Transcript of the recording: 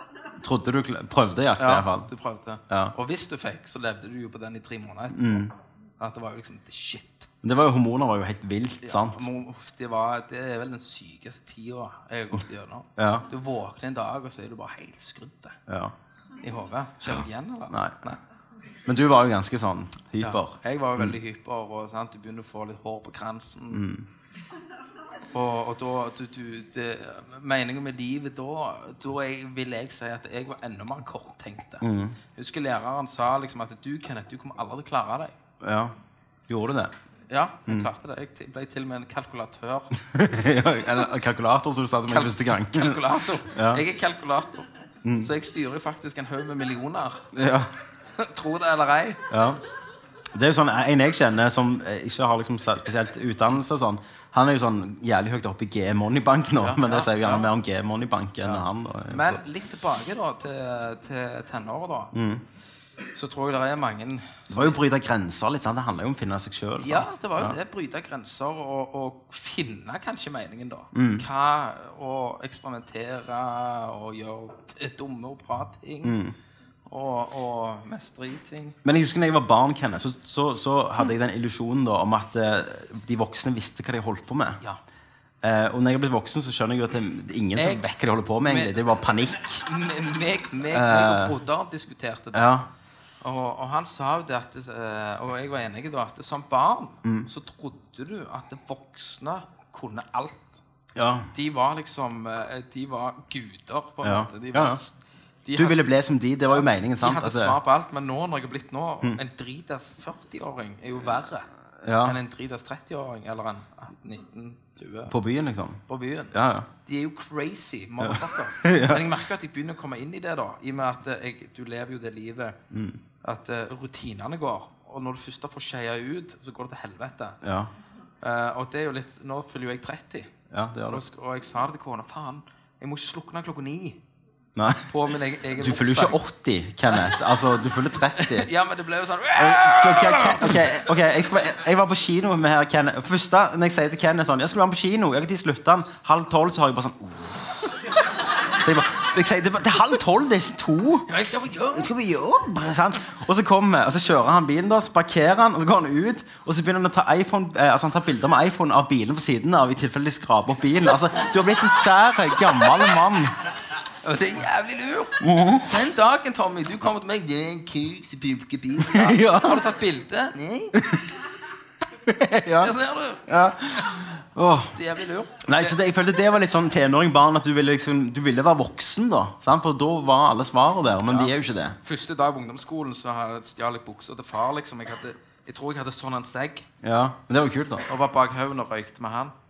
Trodde du kl- prøvde å jakte? i hvert Ja, fall du prøvde. Ja. Mm. Og hvis du fikk, så levde du jo på den i tre måneder etterpå. At det var jo liksom the shit. Men Det var jo Hormoner var jo helt vilt, sant? Mo- uff, Det, var, det er vel den sykeste tida jeg har gått gjennom. Ja. Du våkner en dag, og så er du bare helt skrudd Ja. i hodet. Kjenner du igjen, eller? Nei. Men du var jo ganske sånn hyper. Jeg var jo veldig hyper, og sant? du begynner å få litt hår på kransen. Og, og da du, du, det, Meningen med livet da Da jeg, vil jeg si at jeg var enda mer korttenkt. Jeg Husker læreren sa liksom at du Kenneth, du kommer aldri til å klare deg. Ja. Gjorde du det? Ja, jeg klarte det. Jeg til- ble til og med en kalkulatør. Eller kalkulator, som du sa til meg første gang. Kalkulator. Jeg er kalkulator. Så jeg styrer jo faktisk en haug med millioner. Ja. Tro det eller ei. ja. Det er jo sånn, En jeg kjenner som eh, ikke har liksom sa- spesielt utdannelse og sånn, han er jo sånn jævlig høyt oppe i G Moneybank nå, men det sier jo gjerne ja. mer om G Moneybank enn han. Da. Men litt tilbake da til, til tenåret, da. Så tror jeg det er mange Det var jo å bryte grenser litt. sant? Det handler jo om å finne seg sjøl. Ja, det var jo det. Bryte grenser og, og finne kanskje meningen, da. Mm. Hva Mm. Å eksperimentere og gjøre t- dumme og bra ting. og, og mestre i ting. Men jeg husker når jeg var barn, Kenneth, så, så, så hadde jeg den illusjonen da, om at eh, de voksne visste hva de holdt på med. Ja. Eh, og når jeg har blitt voksen, så skjønner jeg jo at det det er ingen Jeg- som vet hva de holder på med. egentlig. Det er bare panikk. Meg, meg, meg og broderen diskuterte det. Eh. Ja. Og, og han sa jo det at eh, Og jeg var enig da at som barn Mm. så trodde du at voksne kunne alt. Ja. De var liksom eh, De var guder, på en Ja. måte. De Ja, var, ja. s- de Du hadde- ville bli som de. Det var jo meningen, sant? De hadde At eh, det- Mm. svar på alt, men nå når jeg er blitt nå En dritas 40-åring er jo verre Ja. enn en dritas 30-åring eller en 1920 på, på byen, liksom. byen. Ja, ja. De er jo crazy motherfuckers. Men jeg merker at jeg begynner å komme inn i det, da. I og med at eh, jeg, du lever jo det livet Mm. at eh, rutinene går. Og når du først får skeia ut, så går det til helvete. Ja, Eh, og det er jo litt Nå fyller jo jeg 30, ja det gjør og, det. sk- og jeg sa det til kona. Faen, jeg må ikke slukne klokka ni Nei. på min egen, egen Du fyller jo bursdag.» ikke 80, Kenneth. Altså, du fyller 30. Ja, men det ble jo sånn Ok, ok, ok, ok, jeg, skal, være- jeg var på kino med her Ken. Først da, når jeg sier til Ken sånn, Jeg skulle være med på kino, jeg har tid slutta den Halv tolv, så har jeg bare sånn oh. Så jeg bare, jeg sier, det, er bare- det er halv tolv, det er ikke to «Ja, Jeg skal få gjøre Skal vi jobb? Sant? Og så kommer, og så kjører han bilen da, så parkerer han, og så går han ut Og så begynner han å ta iPhone eh, Altså han tar bilder med iPhone av bilen på siden av I tilfelle de skraper opp bilen Altså, du har blitt en sær, gammel mann Og det er jævlig lurt. Mhm. Den dagen, Tommy, du kommer til meg Det er en kuk som pimker bil. Ja. Ja. Har du tatt bilde? Nei. Ja. Der ser du. Åh. Det er jævlig lurt. Nei, så det, jeg følte det var litt sånn tenåring-barn, at du ville, liksom, du ville være voksen, da. Sant? For da var alle svarene der, men de er jo ikke det. Første dag på ungdomsskolen så har jeg stjal jeg buksa til far. liksom. Jeg, hadde, jeg tror jeg hadde sånn en segg Ja, Men det var jo kult, da. og var bak haugen og røykte med han.